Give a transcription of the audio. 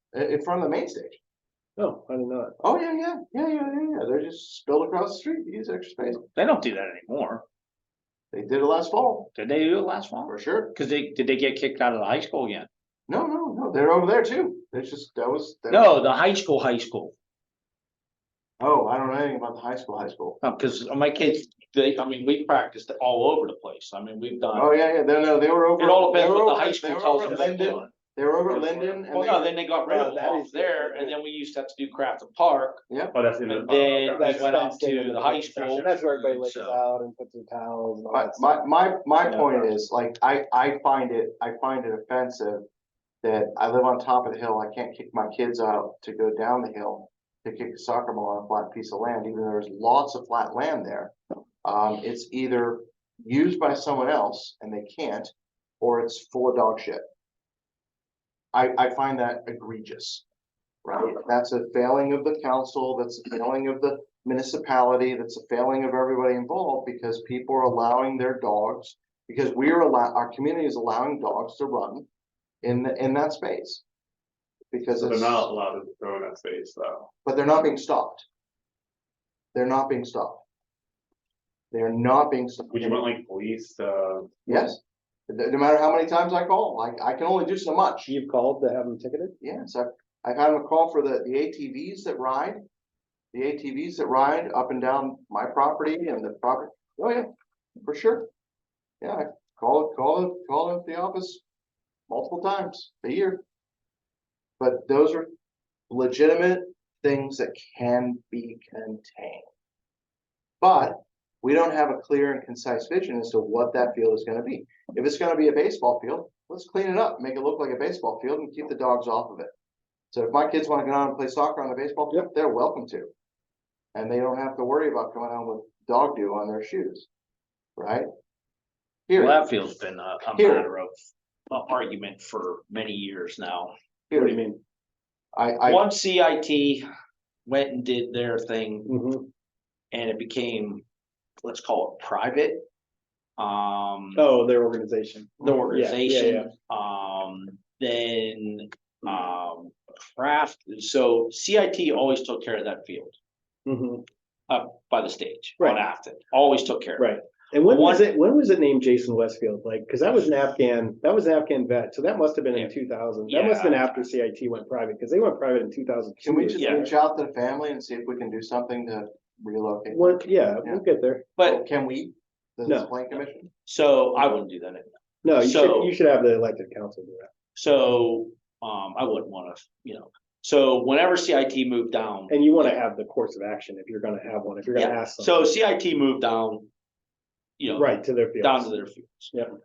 I- In, front of the main stage. that. No, I did not. Oh, yeah, yeah, yeah, yeah, yeah, yeah. They're just spilled across the street, use extra space. They don't do that anymore. They did it last fall, Did they do it last fall? for sure. Cause they, did they get kicked out of the high school again? No, no, no, they're over there too. It's just, that was. that was- No, the high school, high school. Oh, I don't know anything about the high school, high school. No, cause my kids, they, I mean, we practiced all over the place. I mean, we've done, Oh, yeah, yeah, no, no, they were over. it all they depends were what the over- high they school were tells over them. they're Linden. doing. They were over Linden and Well, no, they, then they got rid of Well, that off is- there and then we used to have to do Craft Park. Oh, that's in Uh, And the. then That's- we went that's up staying to in the high construction. school. That's where everybody lays So- out and puts their towels and all my, that stuff. my, my, my Yeah. point is, like, I, I find it, I find it offensive. That I live on top of the hill, I can't kick my kids out to go down the hill to kick a soccer ball on a flat piece of land, even though there's lots of flat land there. Um, it's either used by someone else and they can't, or it's full of dog shit. I, I find that egregious, right? That's a failing of the council, that's a failing of the municipality, that's a failing of everybody involved because people are allowing their dogs, because we're allow, our community is allowing dogs to run in, the- in that space. Because So it's, they're not but allowed to throw in that space, though. they're not being stopped. They're not being stopped. They're not being stopped. Would you want like police, uh, Yes, no, no matter how many times I call, like, I can only do so much. You've called to have them ticketed? Yes, I've, I've had them call for the, the ATVs that ride. The ATVs that ride up and down my property and the property, oh yeah, for sure. Yeah, I call it, call it, call it the office multiple times a year. But those are legitimate things that can be contained. But we don't have a clear and concise vision as to what that field is gonna be. If it's gonna be a baseball field, let's clean it up, make it look like a baseball field and keep the dogs off of it. So if my kids wanna go out and play soccer on the baseball field, they're welcome to. And they don't have to worry about coming home with dog dew on their shoes, right? Well, Here, that field's been a, a Here. matter of uh, argument for many years now. What do here, you mean? I, I, Once CIT went and did their thing Mhm. and it became, let's call it private. Um, Oh, their organization. the Yeah, yeah, organization, um, then, Uh, um, craft, so CIT always took care of that field. yeah. Mhm. Up by the stage on Right. Afton, always took care of it. Right. And when was One- it, when was it named Jason Westfield? Like, cause that was an Afghan, that was an Afghan vet. So that must have been Yeah. in two thousand. That must have been Yeah. after CIT went private, cause they went private in two thousand two. can we just Yeah. reach out to the family and see if we can do something to relocate? Well, yeah, Yeah. we'll get there. But, Can we, the No. plan commission? so I wouldn't do that anymore. No, you So- should, you should have the elected council do that. So, um, I wouldn't wanna, you know, so whenever CIT moved down. And you wanna have the course of action if you're gonna have one, if you're gonna Yeah, ask them, So CIT moved down. You know, right, to their down to field. their fields. Yep.